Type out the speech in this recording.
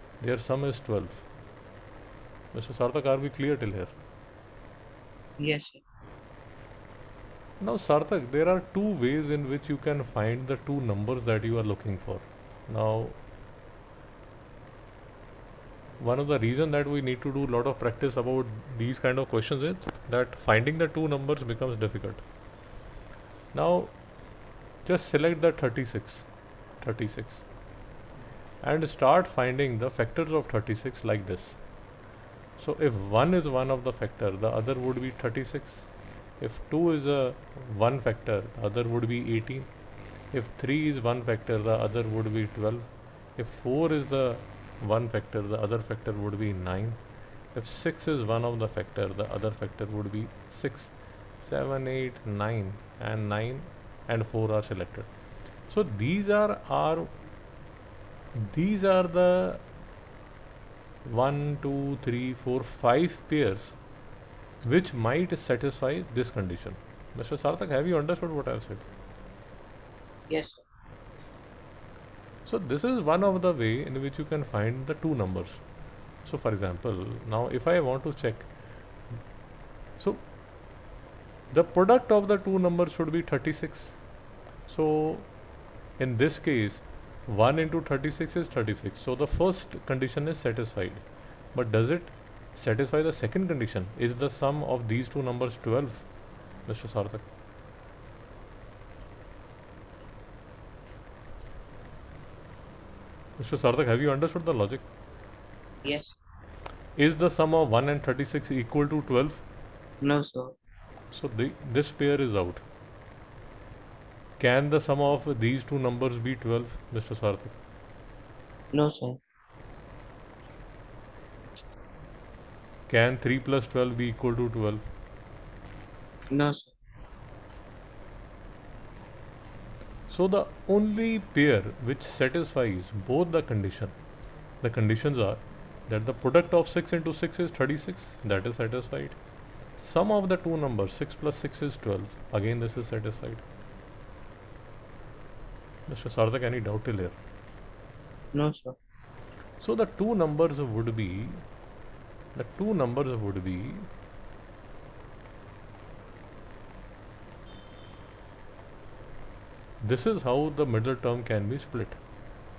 their sum is 12. Mr. Sarthak, are we clear till here? Yes. sir. Now, Sarthak, there are two ways in which you can find the two numbers that you are looking for. Now, one of the reason that we need to do a lot of practice about these kind of questions is that finding the two numbers becomes difficult. Now, just select the 36, 36 and start finding the factors of 36 like this. So, if 1 is one of the factor, the other would be 36. If 2 is a one factor, the other would be 18. if 3 is one factor the other would be 12 if 4 is the one factor the other factor would be 9 if 6 is one of the factor the other factor would be 6 7 8 9 and 9 and 4 are selected. So these are our these are the 1 2 3 4 5 pairs which might satisfy this condition. Mr sarthak have you understood what i've said? Yes, sir. So this is one of the way in which you can find the two numbers. So for example, now if I want to check, so the product of the two numbers should be 36. So in this case, 1 into 36 is 36. So the first condition is satisfied. But does it satisfy the second condition? Is the sum of these two numbers 12, Mr. Sarthak? Mr. Sarthak, have you understood the logic? Yes. Is the sum of 1 and 36 equal to 12? No, sir. So the, this pair is out. Can the sum of these two numbers be 12, Mr. Sarthak? No, sir. Can 3 plus 12 be equal to 12? No, sir. So the only pair which satisfies both the condition, the conditions are that the product of 6 into 6 is 36, that is satisfied. Sum of the two numbers 6 plus 6 is 12, again this is satisfied. Mr. Sarthak, any doubt till here? No, sir. So the two numbers would be, the two numbers would be This is how the middle term can be split.